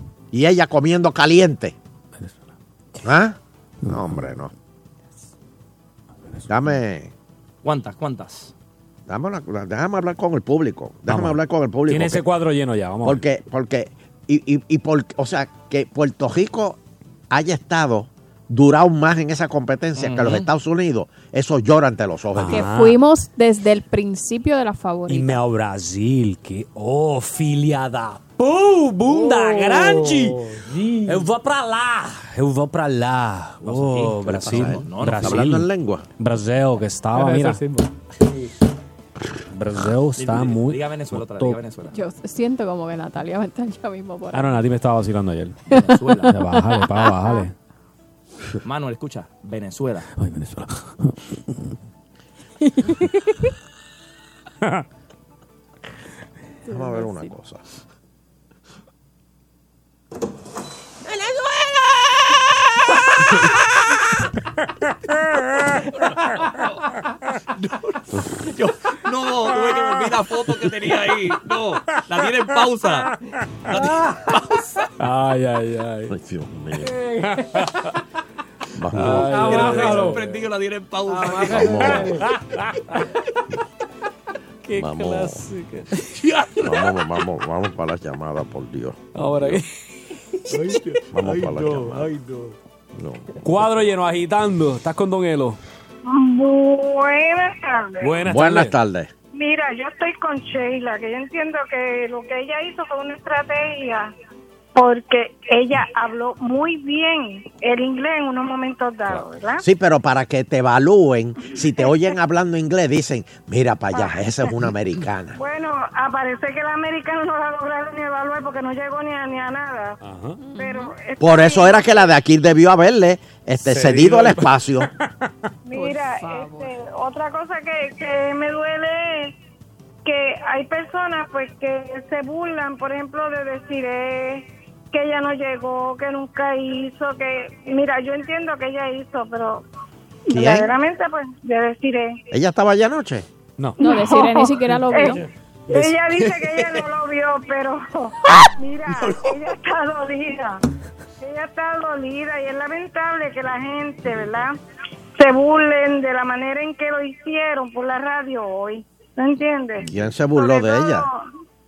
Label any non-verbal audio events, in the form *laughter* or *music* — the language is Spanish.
y ella comiendo caliente? ¿Ah? No, hombre, no. Dame, ¿Cuántas? ¿Cuántas? dame una- una- déjame hablar con el público. Déjame Vamos. hablar con el público. Tiene ese que- cuadro lleno ya, vamos. a ver. Porque, porque, y, y, y por- o sea, que Puerto Rico haya estado durado más en esa competencia que los Ujú. Estados Unidos, eso llora ante los Ah. ojos. de Que Dios. fuimos desde el principio de la favorita. Y me a Brasil, que oh, filha da pu, bunda Oh. grande. Oh, Eu vou pra lá, eu vou pra lá. Oh, ¿Qué le pasa Brasil, a él? No, no, está Brasil. hablando en lengua. Brasil, que estaba, Era Ah, mira. ese Brasil está Diga- muy... Ah, Diga Venezuela otra vez, to- diga Venezuela. Yo siento como que Natalia va a estar *laughs* ya mismo por Ah, no, Nati me estaba vacilando ayer. Venezuela. Ya, bájale, pa, bájale. Manuel, escucha, Venezuela. Ay, *laughs* Venezuela. Vamos a ver una cosa. Yo, no, tuve que volver la foto que tenía ahí. No, la tiene en pausa. La tiene en pausa. Ay, ay, ay. Dios mío. Yo Vamos. no estoy bájalo. sorprendido, la tiene en pausa. Ah, Qué Vamos. clásica. Vamos, vamos, vamos para la llamada, por Dios. Ahora que... Vamos para la llamada. No. Cuadro lleno, agitando. Estás con Don Elo. Buenas tardes. Buenas, Buenas tardes. tardes. Mira, yo estoy con Sheila, que yo entiendo que lo que ella hizo fue una estrategia porque ella habló muy bien el inglés en unos momentos dados, ¿verdad? Sí, pero para que te evalúen, si te oyen hablando inglés, dicen, mira para Ah. allá, esa es una americana. Bueno, aparece que el americano no la lograron ni evaluar porque no llegó ni a, ni a nada. Pero este, Por eso era que la de aquí debió haberle este, Cedido cedido el el- espacio. mira, este, otra cosa que, que me duele es que hay personas pues que se burlan, por ejemplo, de decir eh, que ella no llegó, que nunca hizo, que mira, yo entiendo que ella hizo, pero ¿Quién? verdaderamente pues de decir eh, ¿Ella estaba allá anoche? No, de Sirene ni siquiera lo vio. Eh, Ella dice que ella no lo vio, *laughs* pero mira, ella está dolida. Ella está dolida y es lamentable que la gente, ¿verdad? Se burlen de la manera en que lo hicieron por la radio hoy. ¿No entiendes? ¿Quién se burló de ella?